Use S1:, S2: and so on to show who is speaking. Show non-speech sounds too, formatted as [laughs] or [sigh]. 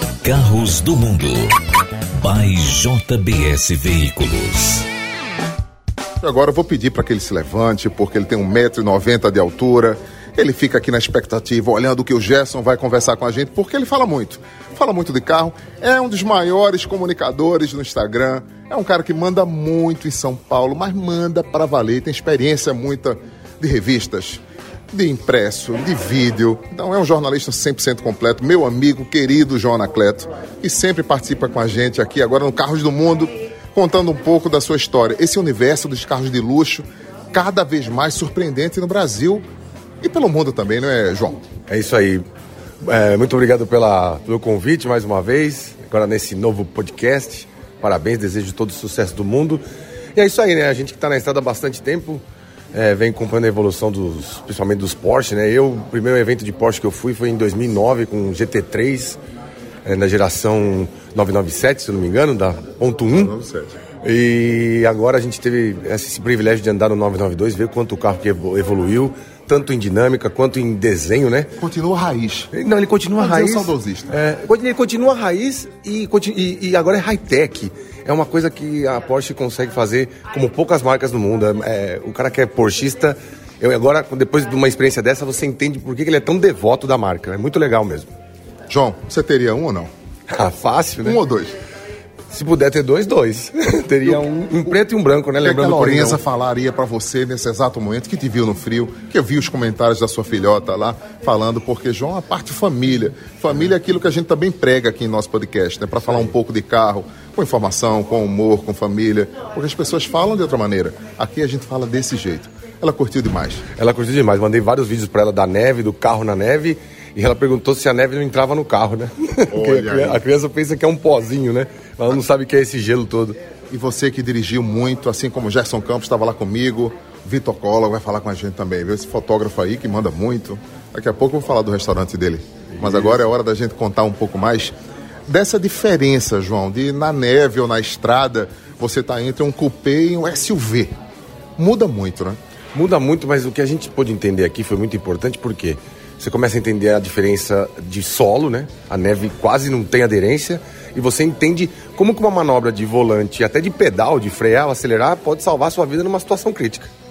S1: Carros do Mundo. By JBS Veículos.
S2: Agora eu vou pedir para que ele se levante, porque ele tem 1,90m de altura. Ele fica aqui na expectativa, olhando o que o Gerson vai conversar com a gente, porque ele fala muito. Fala muito de carro, é um dos maiores comunicadores no Instagram. É um cara que manda muito em São Paulo, mas manda para valer, tem experiência muita de revistas, de impresso, de vídeo. Então é um jornalista 100% completo, meu amigo querido João Anacleto, que sempre participa com a gente aqui agora no Carros do Mundo, contando um pouco da sua história. Esse universo dos carros de luxo, cada vez mais surpreendente no Brasil e pelo mundo também, não é, João?
S3: É isso aí. É, muito obrigado pela, pelo convite mais uma vez, agora nesse novo podcast. Parabéns, desejo todo o sucesso do mundo. E é isso aí, né? A gente que está na estrada há bastante tempo, é, vem acompanhando a evolução dos, principalmente dos Porsche, né? Eu, o primeiro evento de Porsche que eu fui foi em 2009 com o GT3, é, na geração 997, se não me engano, da ponto 1. 997. E agora a gente teve esse privilégio de andar no 992, ver quanto o carro que evoluiu, tanto em dinâmica quanto em desenho, né?
S2: Continua raiz.
S3: Não, ele continua raiz.
S2: É saudosista.
S3: É, ele continua raiz e, e, e agora é high-tech. É uma coisa que a Porsche consegue fazer como poucas marcas no mundo. É, o cara que é porschista, eu, agora, depois de uma experiência dessa, você entende por que ele é tão devoto da marca. É muito legal mesmo.
S2: João, você teria um ou não? [laughs]
S3: Ah, fácil, né?
S2: Um ou dois?
S3: Se puder ter dois, dois. [laughs] Teria um, um, preto e um branco, né?
S2: Que, Lembrando que a Lorenza falaria para você nesse exato momento que te viu no frio, que eu vi os comentários da sua filhota lá falando, porque João, a parte família. Família é aquilo que a gente também prega aqui em nosso podcast, né? Para falar um pouco de carro, com informação, com humor, com família, porque as pessoas falam de outra maneira. Aqui a gente fala desse jeito. Ela curtiu demais.
S3: Ela curtiu demais. Mandei vários vídeos para ela da neve, do carro na neve. E ela perguntou se a neve não entrava no carro, né? [laughs] a criança pensa que é um pozinho, né? Ela não sabe o que é esse gelo todo.
S2: E você que dirigiu muito, assim como Gerson Campos estava lá comigo, Vitor Cola vai falar com a gente também, viu? Esse fotógrafo aí que manda muito. Daqui a pouco eu vou falar do restaurante dele. Mas agora é hora da gente contar um pouco mais dessa diferença, João, de na neve ou na estrada você está entre um coupé e um SUV. Muda muito, né?
S3: Muda muito, mas o que a gente pôde entender aqui foi muito importante porque você começa a entender a diferença de solo, né? A neve quase não tem aderência e você entende como que uma manobra de volante, até de pedal, de frear, acelerar, pode salvar a sua vida numa situação crítica.